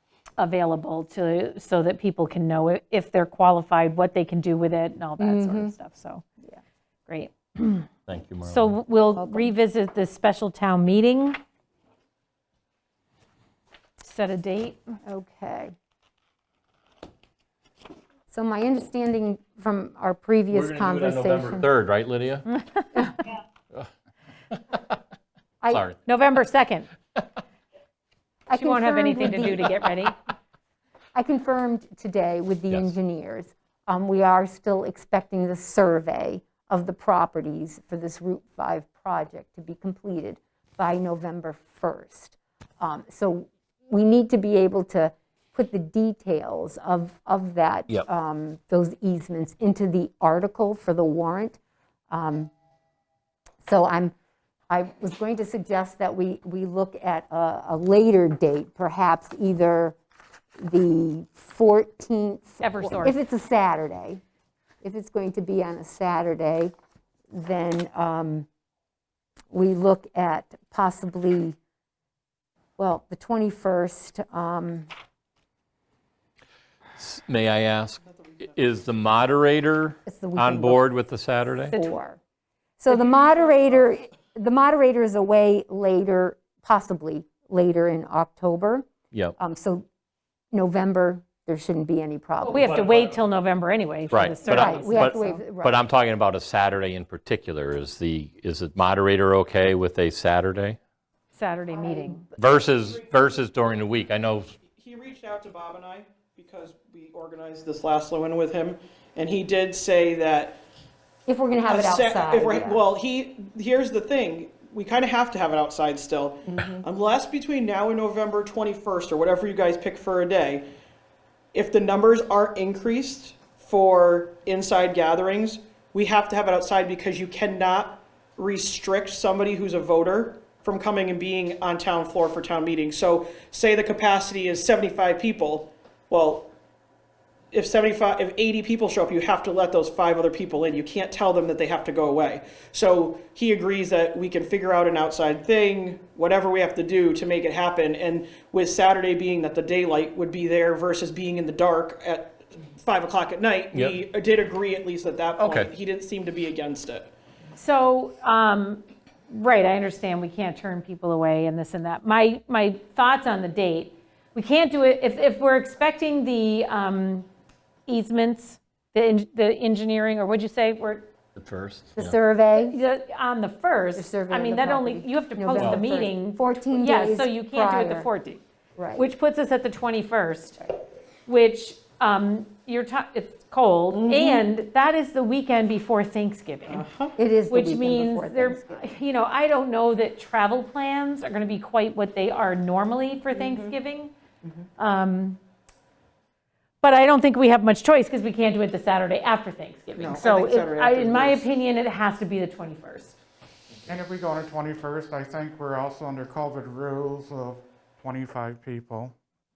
available to, so that people can know i- if they're qualified, what they can do with it and all that sort of stuff, so. Great. Thank you, Marlene. So we'll revisit this special town meeting. Set a date. Okay. So my understanding from our previous We're going to do it on conversation. November 3rd, right, Lydia? I- Sorry. November 2nd. I She won't have confirmed with anything to do the- to get ready. I confirmed today with the Yes. engineers. Um, We are still expecting the survey of the properties for this Route 5 project to be completed by November 1st. Um, So we need to be able to put the details of, of that, Yep. um, those easements into the article for the warrant. Um, So I'm, I was going to suggest that we, we look at a, a later date, perhaps either the 14th. Eversource. If it's a Saturday, if it's going to be on a Saturday, then um, we look at possibly, well, the 21st, um, May I ask, is the moderator It's the weekend on board with the Saturday? four. So the moderator, the moderator is away later, possibly later in October. Yep, Um, So November, there shouldn't be any problem. We have to wait till November anyway for right. the but I- Right, we have survey. to but- waive- right. But I'm talking about a Saturday in particular. Is the, is the moderator okay with a Saturday Saturday meeting. versus, versus during the week? I know, he reached out to Bob and I because we organized this last one with him, and he did say that. If we're going to have it a sec- outside, if we're- yeah. Well, he, here's the thing, we kind of have to have it outside still. Mm-hmm. Unless between now and November 21st, or whatever you guys pick for a day, if the numbers aren't increased for inside gatherings, we have to have it outside because you cannot restrict somebody who's a voter from coming and being on town floor for town meetings. So say the capacity is 75 people, well, if 75 if 80 people show up you have to let those five other people in you can't tell them that they have to go away so he agrees that we can figure out an outside thing whatever we have to do to make it happen and with saturday being that the daylight would be there versus being in the dark at five o'clock at night Yep. we did agree at least at that point Okay. he didn't seem to be against it So, um, right, I understand we can't turn people away and this and that. My, my thoughts on the date, we can't do it, if, if we're expecting the um, easements, the, en- the engineering, or what'd you say, we're, the first. The survey, the- on the The 1st, survey I of mean, the that only, property, you have to post November the 1st, meeting. 14 Yeah, days so you can't do it the prior. 14th. Right. Which puts us at the 21st, which, um, you're, ta- it's Mm-hmm. cold, and that is the weekend before Thanksgiving. it is the Which weekend means before there, Thanksgiving. you know, I don't know that travel plans are going to be quite what they are normally for Mm-hmm. Thanksgiving. Um, But I don't think we have much choice because we can't do it the Saturday after No, Thanksgiving. I So think it- Saturday I- after in my is- opinion, it has to be the 21st. And if we go to 21st, I think we're also under COVID rules of 25 people,